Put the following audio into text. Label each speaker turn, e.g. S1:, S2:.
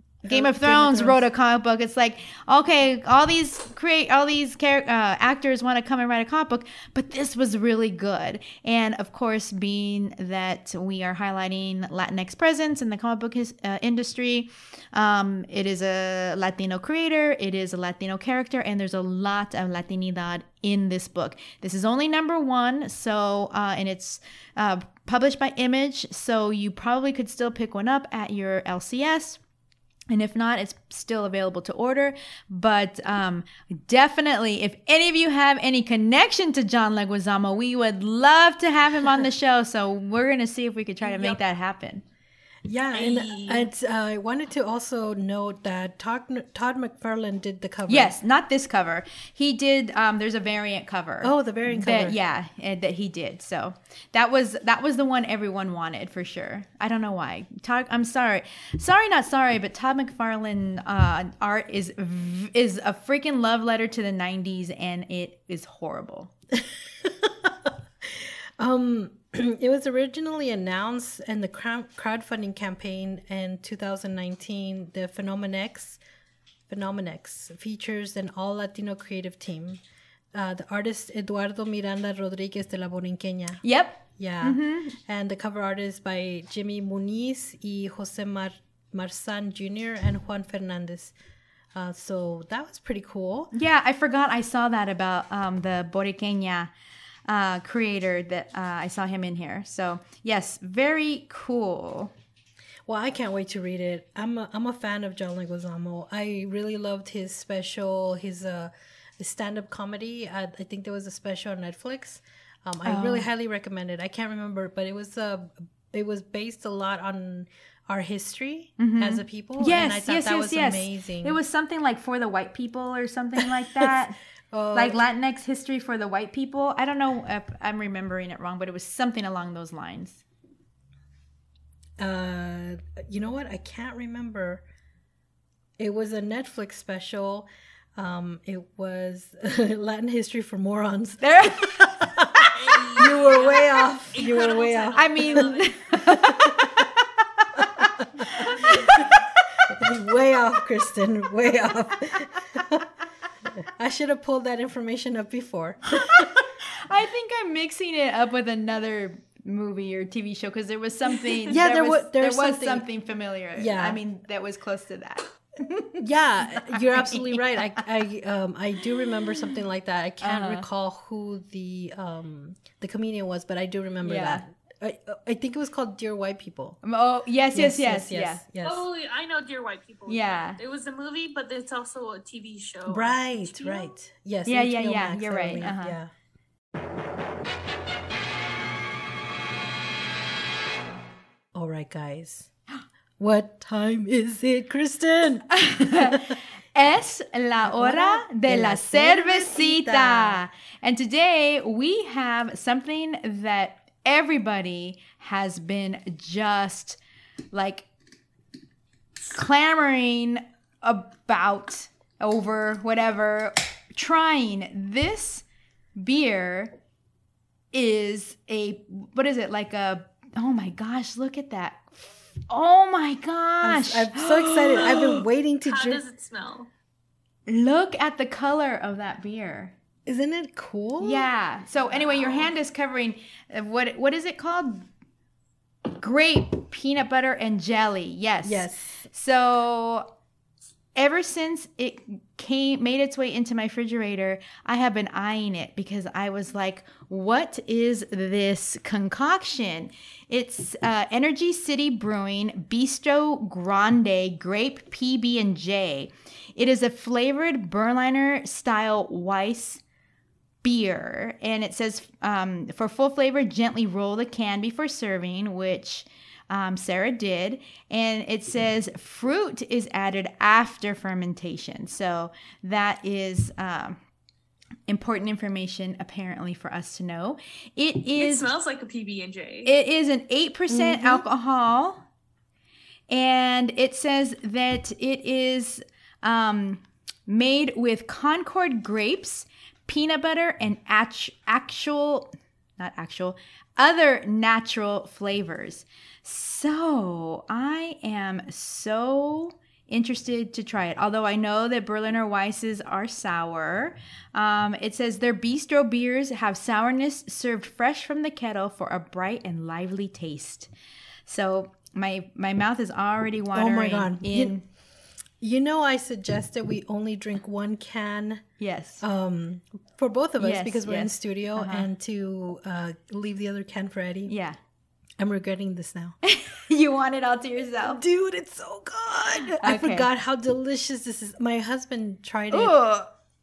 S1: Game of Thrones
S2: Thrones.
S1: wrote a comic book. It's like, okay, all these create all these char- uh, actors want to come and write a comic book, but this was really good. And of course, being that we are highlighting Latinx presence in the comic book his, uh, industry, um, it is a Latino creator, it is a Latino character, and there's a lot of Latinidad in this book. This is only number one, so uh, and it's uh, published by Image, so you probably could still pick one up at your LCS. And if not, it's still available to order. But um, definitely, if any of you have any connection to John Leguizamo, we would love to have him on the show. So we're going to see if we could try to make that happen.
S2: Yeah, and
S3: Hey.
S2: uh, I wanted to also note that Todd, Todd McFarlane did the cover.
S1: Yes, not this cover. He did. Um, there's a variant cover.
S2: Oh, the variant
S1: that,
S2: cover.
S1: Yeah, and that he did. So that was that was the one everyone wanted for sure. I don't know why. Todd, I'm sorry, sorry, not sorry, but Todd McFarlane uh, art is is a freaking love letter to the '90s, and it is horrible.
S2: Um, it was originally announced in the crowdfunding campaign in 2019. The Phenomenex, Phenomenex features an all Latino creative team. Uh, the artist Edgardo Miranda Rodriguez de la Borinqueña.
S1: Yep.
S2: Yeah. And the cover art is by Jimmy Muniz y Jose Mar- Marzan Jr. and Juan Fernandez. Uh, so that was pretty cool.
S1: Yeah, I forgot I saw that about um, the Boriqueña uh, creator that uh, I saw him in here. So yes, very cool.
S2: Well, I can't wait to read it. I'm a, I'm a fan of John Leguizamo. I really loved his special, his uh, stand-up comedy. I, I think there was a special on Netflix. Um, I really highly recommend it. I can't remember, but it was uh, it was based a lot on our history as a people.
S1: Yes,
S2: and I thought
S1: yes,
S2: that
S1: yes,
S2: was
S1: yes.
S2: amazing.
S1: It was something like for the white people or something like that.
S2: Oh,
S1: like Latinx history for the white people. I don't know if I'm remembering it wrong, but it was something along those lines.
S2: uh, you know what? I can't remember. It was a Netflix special. Um, it was Latin history for morons.
S1: There,
S2: You were way off. You were way off.
S1: I mean,
S2: way off, Kristen. Way off. I should have pulled that information up before.
S1: I think I'm mixing it up with another movie or TV show because there was something.
S2: Yeah, there
S1: was
S2: there
S1: there
S2: was
S1: was
S2: something-
S1: something familiar.
S2: Yeah.
S1: I mean that was close to that.
S2: Yeah, you're absolutely right. I I um I do remember something like that. I can't
S1: Uh-huh.
S2: recall who the um the comedian was, but I do remember
S1: Yeah.
S2: that. I I think it was called Dear White People.
S1: Oh yes, yes, yes,
S2: yes,
S1: yeah.
S2: yes.
S3: Oh, I know Dear White People.
S1: Yeah.
S3: It was a movie, but it's also a TV show.
S2: Right,
S3: HBO.
S2: right. Yes.
S1: Yeah, yeah,
S2: HBO
S1: yeah,
S2: Max,
S1: you're right, uh-huh.
S2: Yeah. All right, guys. What time is it, Kristen?
S1: Es la hora de la cervecita. And today we have something that everybody has been just like clamoring about over whatever trying this beer is a what is it like a oh my gosh look at that oh my
S2: I'm,
S1: gosh
S2: I'm so excited. I've been waiting to drink.
S3: How
S2: drink.
S3: does it smell?
S1: Look at the color of that beer.
S2: Isn't it cool?
S1: Yeah. So anyway, your hand is covering uh, what what is it called? Grape, peanut butter and jelly. Yes.
S2: Yes.
S1: So ever since it came made its way into my refrigerator, I have been eyeing it because I was like, what is this concoction? It's uh, Energy City Brewing Bistro Grande Grape PB and J. It is a flavored Berliner style Weiss beer, and it says um, for full flavor, gently roll the can before serving, which um, Sarah did, and it says fruit is added after fermentation. So that is um, important information, apparently, for us to know. It
S3: It
S1: is
S3: smells like a PB and J.
S1: it is an 8% alcohol. And it says that it is um, made with Concord grapes, peanut butter, and act- actual, not actual, other natural flavors. So I am so interested to try it. Although I know that Berliner Weisses are sour. Um, it says their bistro beers have sourness served fresh from the kettle for a bright and lively taste. So my my mouth is already watering.
S2: God.
S1: In
S2: You- You know, I suggested we only drink one can
S1: yes,
S2: um, for both of us
S1: Yes,
S2: because we're in studio
S1: Uh-huh.
S2: and to uh, leave the other can for Eddie.
S1: yeah.
S2: I'm regretting this now.
S1: you want it all to yourself.
S2: Dude, it's so good. I forgot how delicious this is. My husband tried it.